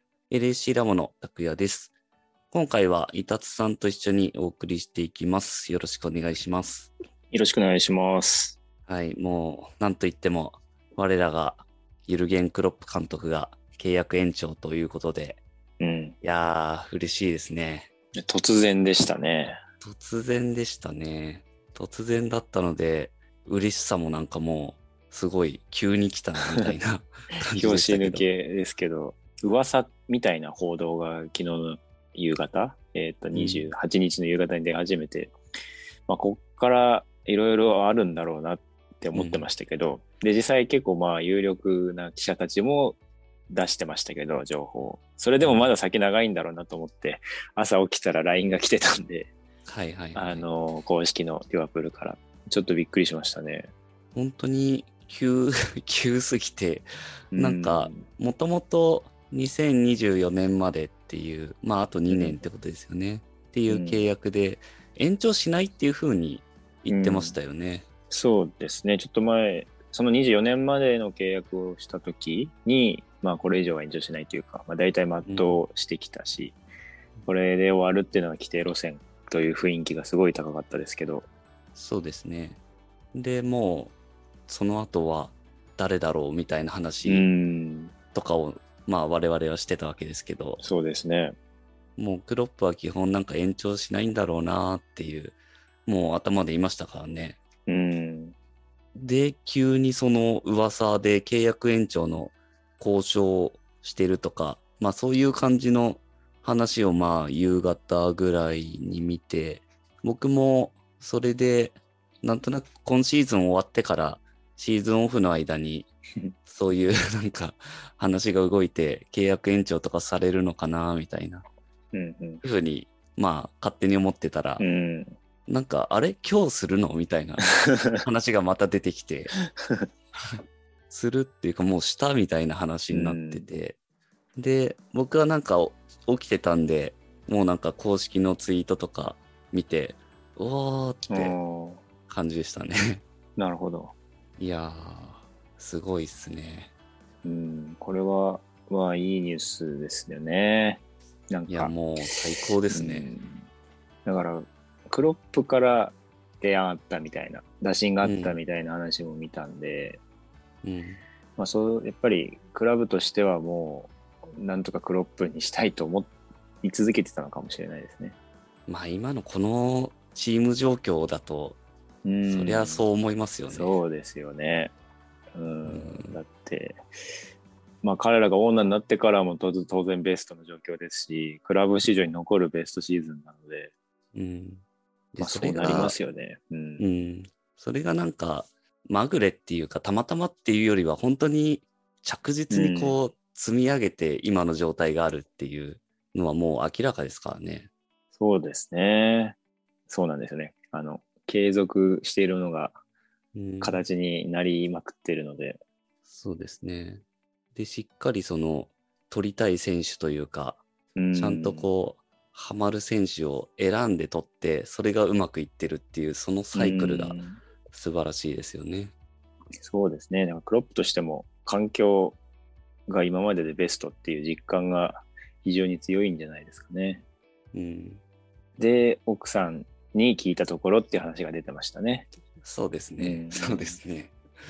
LAC ラボの拓也です。今回は伊達さんと一緒にお送りしていきます。よろしくお願いします。よろしくお願いします。はい、もう、なんといっても、我らが、ユルゲン・クロップ監督が契約延長ということで、うん。いやー、嬉しいですね。突然でしたね。突然でしたね。突然だったので、嬉しさもなんかもう、すごい、急に来たな、みた いな感じ拍で子したけ抜ど。けですけど、噂みたいな報道が昨日の夕方、えっ、と、28日の夕方に出始めて、まあ、こっからいろいろあるんだろうなって思ってましたけど、で、実際結構まあ、有力な記者たちも出してましたけど、情報。それでもまだ先長いんだろうなと思って、朝起きたら LINE が来てたんで、はいはい、はい。あの、公式のリバプールから。ちょっとびっくりしましたね。本当に、急、 急すぎて、なんかう、もともと2024年までっていう、まああと2年ってことですよね。っていう契約で、延長しないっていうふうに言ってましたよね。そうですね、ちょっと前、その24年までの契約をしたときに、まあ、これ以上は延長しないというか、まあ、大体全うしてきたし、これで終わるっていうのは規定路線という雰囲気がすごい高かったですけど、そうですね。でもう、その後は誰だろうみたいなう話ん、とかを、まあ我々はしてたわけですけど、そうですね。もうクロップは基本なんか延長しないんだろうなっていう、もう頭でいましたからね。うん、で、急にその噂で契約延長の交渉をしてるとか、まあそういう感じの話をまあ夕方ぐらいに見て、僕もそれでなんとなく今シーズン終わってからシーズンオフの間にそういうなんか話が動いて契約延長とかされるのかなみたいなうん、うんふうにまあ勝手に思ってたら、うん、なんかあれ今日するのみたい な話がまた出てきてするっていうかもうしたみたいな話になってて、で僕はなんかお起きてたんでもうなんか公式のツイートとか見てうわーっておー感じでしたね なるほど。いやーすごいっすねうん、これは、まあ、いいニュースですよね。なんかいやもう最高ですね、うん。だから、クロップから提案あったみたいな、打診があったみたいな話も見たんで、うんまあそう、やっぱりクラブとしてはもう、なんとかクロップにしたいと思い続けてたのかもしれないですね。まあ今のこのチーム状況だと、うんそりゃそう思いますよねそうですよね。うん、うんだって、まあ、彼らがオーナーになってからも当然当然ベストの状況ですし、クラブ史上に残るベストシーズンなので、うんでまあ、そそれうがなりますよね。うんうん。それがなんか、まぐれっていうか、たまたまっていうよりは、本当に着実にこう、積み上げて今の状態があるっていうのはもう明らかですからね。そうですね。そうなんですよね。あの、継続しているのがうん形になりまくってるので、そうですね。で、しっかりその、取りたい選手というか、うちゃんとこう、ハマる選手を選んで取って、それがうまくいってるっていう、そのうんサイクルがうん素晴らしいですよね。そうですね。だからクロップとしても、環境が今まででベストっていう実感が非常に強いんじゃないですかね。うん。で、奥さんに聞いたところっていう話が出てましたね。そうですね。うんそうですね。